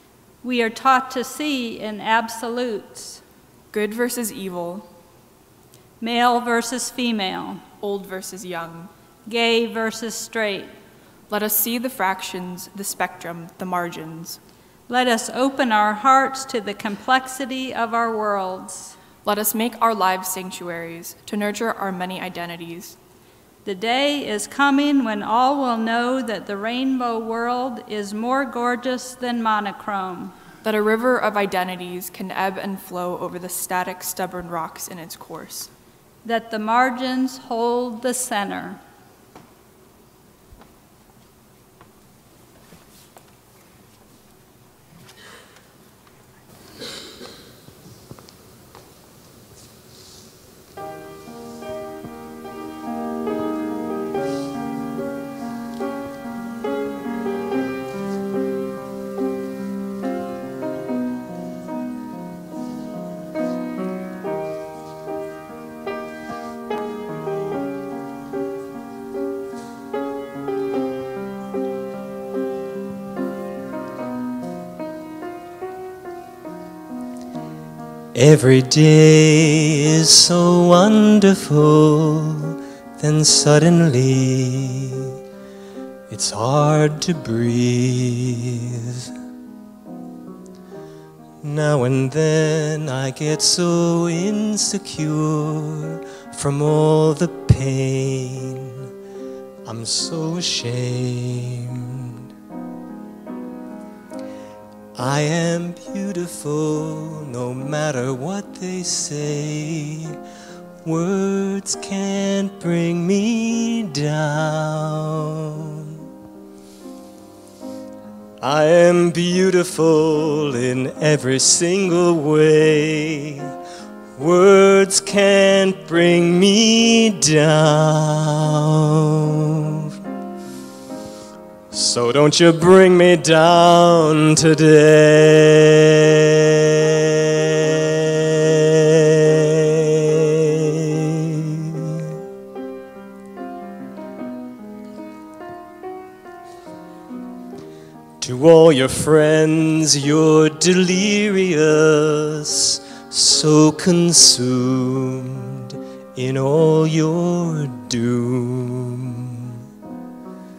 We are taught to see in absolutes, Good versus evil, male versus female, old versus young. gay versus straight. Let us see the fractions, the spectrum, the margins. Let us open our hearts to the complexity of our worlds. Let us make our lives sanctuaries to nurture our many identities. The day is coming when all will know that the rainbow world is more gorgeous than monochrome. That a river of identities can ebb and flow over the static, stubborn rocks in its course. that the margins hold the center. Every day is so wonderful, then suddenly it's hard to breathe. Now and then I get so insecure from all the pain. I'm so ashamed. I am beautiful no matter what they say. Words can't bring me down. I am beautiful in every single way. Words can't bring me down. So don't you bring me down today. To all your friends, you're delirious, so consumed in all your doom.